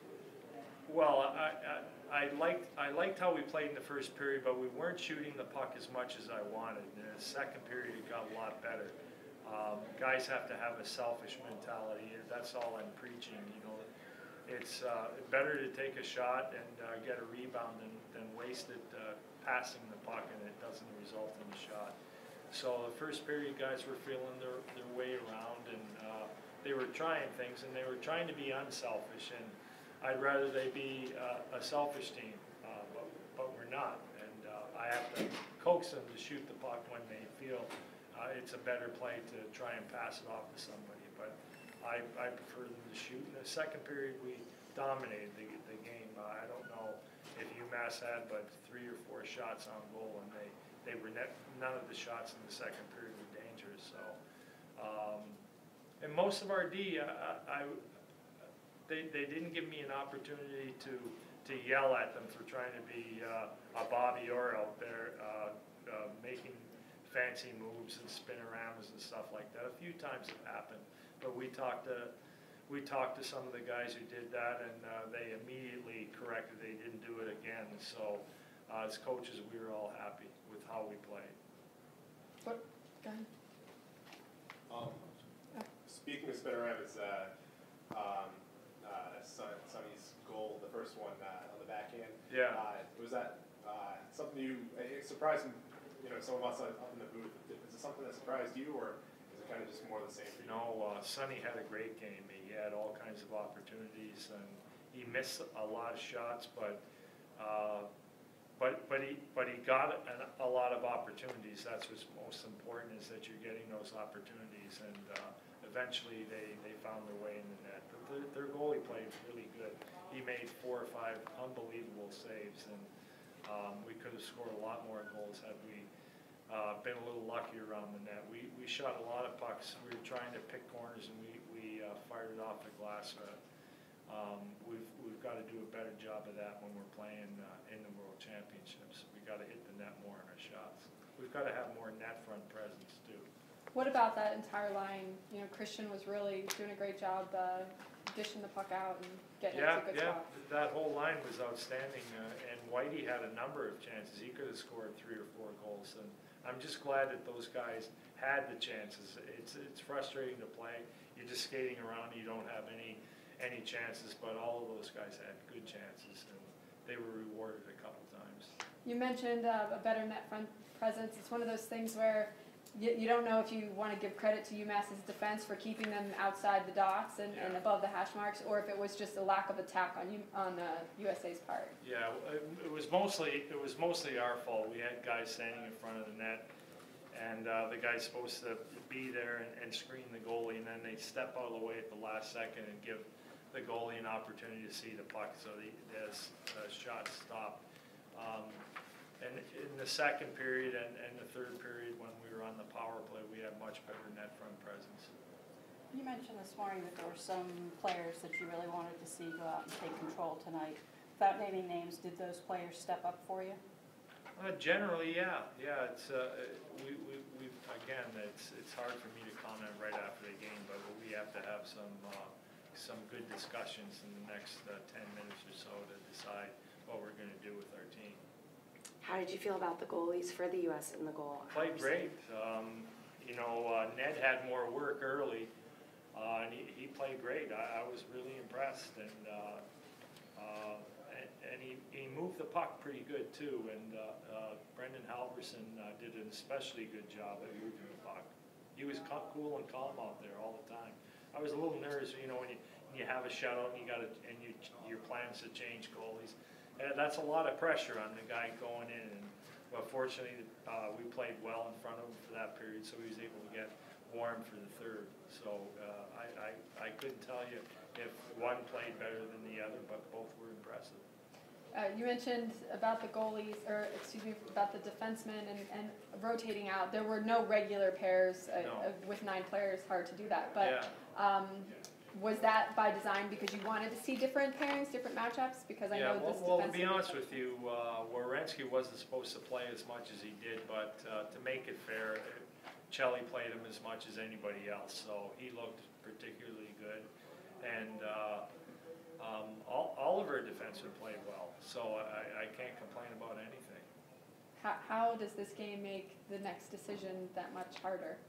well, I, I, I liked, I liked how we played in the first period, but we weren't shooting the puck as much as I wanted. In the second period, it got a lot better. Um, guys have to have a selfish mentality, that's all I'm preaching, you know. It's, uh, better to take a shot and, uh, get a rebound than, than waste it, uh, passing the puck and it doesn't result in a shot. So the first period, guys were feeling their, their way around and, uh, they were trying things and they were trying to be unselfish and I'd rather they be, uh, a selfish team, uh, but, but we're not. And, uh, I have to coax them to shoot the puck when they feel, uh, it's a better play to try and pass it off to somebody, but I, I prefer them to shoot. In the second period, we dominated the, the game. Uh, I don't know if UMass had but three or four shots on goal, and they, they were none of the shots in the second period were dangerous, so. Um, and most of our D, I, I, they, they didn't give me an opportunity to, to yell at them for trying to be, uh, a Bobby Orr out there, uh, uh, making fancy moves and spin-arounds and stuff like that. A few times it happened, but we talked to, we talked to some of the guys who did that, and uh, they immediately corrected, they didn't do it again. So uh, as coaches, we were all happy with how we played. Go ahead. Um, Speaking of spinoramics, uh, um, uh, Son- Sonny's goal, the first one uh, on the backhand. Yeah. Uh, was that uh, something you, it surprised, you know, some of us up in the booth. Is it something that surprised you, or is it kind of just more of the same for You know, uh, Sonny had a great game. He had all kinds of opportunities, and he missed a lot of shots, but, uh, but, but he, but he got an- a lot of opportunities. That's what's most important, is that you're getting those opportunities, and uh, eventually they, they found their way in the net. But their, their goalie played really good. He made four or five unbelievable saves, and um, we could have scored a lot more goals had we uh, been a little luckier around the net. We, we shot a lot of pucks. We were trying to pick corners and we, we uh, fired it off the glass. Uh, um, we've, we've got to do a better job of that when we're playing uh, in the World Championships. We've got to hit the net more in our shots. We've got to have more net front presence too. What about that entire line? You know, Christian was really doing a great job uh, dishing the puck out and getting Yeah, it to a good yeah, spot. that whole line was outstanding, uh, and Whitey had a number of chances. He could have scored three or four goals, and I'm just glad that those guys had the chances. It's, it's frustrating to play, you're just skating around, you don't have any, any chances, but all of those guys had good chances, and they were rewarded a couple times. You mentioned uh, a better net front presence. It's one of those things where you, you don't know if you want to give credit to UMass's defense for keeping them outside the dots and, and above the hash marks, or if it was just a lack of attack on you on uh, USA's part. Yeah, it it was mostly, it was mostly our fault. We had guys standing in front of the net, and uh, the guy's supposed to be there and- and screen the goalie, and then they step out of the way at the last second and give the goalie an opportunity to see the puck, so the, the shot stopped. Um, And in the second period and, and the third period, when we were on the power play, we had much better net front presence. You mentioned this morning that there were some players that you really wanted to see go out and take control tonight. Without naming names, did those players step up for you? Uh, generally, yeah, yeah, it's, uh, we, we, we, again, it's, it's hard for me to comment right after the game, but we have to have some, uh, some good discussions in the next, uh, ten minutes or so to decide what we're gonna do with our team. How did you feel about the goalies for the US in the goal? Played great, um, you know, uh, Ned had more work early, uh, and he, he played great, I, I was really impressed, and, uh, uh, and, and he, he moved the puck pretty good too, and, uh, uh, Brandon Halverson, did an especially good job at moving the puck. He was co- cool and calm out there all the time. I was a little nervous, you know, when you, when you have a shutout and you gotta, and you, your plans to change goalies. And that's a lot of pressure on the guy going in, and, but fortunately, uh, we played well in front of him for that period, so he was able to get warm for the third. So, uh, I, I, I couldn't tell you if one played better than the other, but both were impressive. Uh, you mentioned about the goalies, or excuse me, about the defensemen and, and rotating out. There were no regular pairs uh, No. uh, with nine players. Hard to do that, but Yeah. um, was that by design because you wanted to see different pairings, different matchups? Because I Yeah, know well, this well, to be honest with you, uh, Werenski wasn't supposed to play as much as he did, but uh, to make it fair, Chelly played him as much as anybody else, so he looked particularly good. And uh, um, all all of our defensemen played well, so I I can't complain about anything. How, how does this game make the next decision that much harder?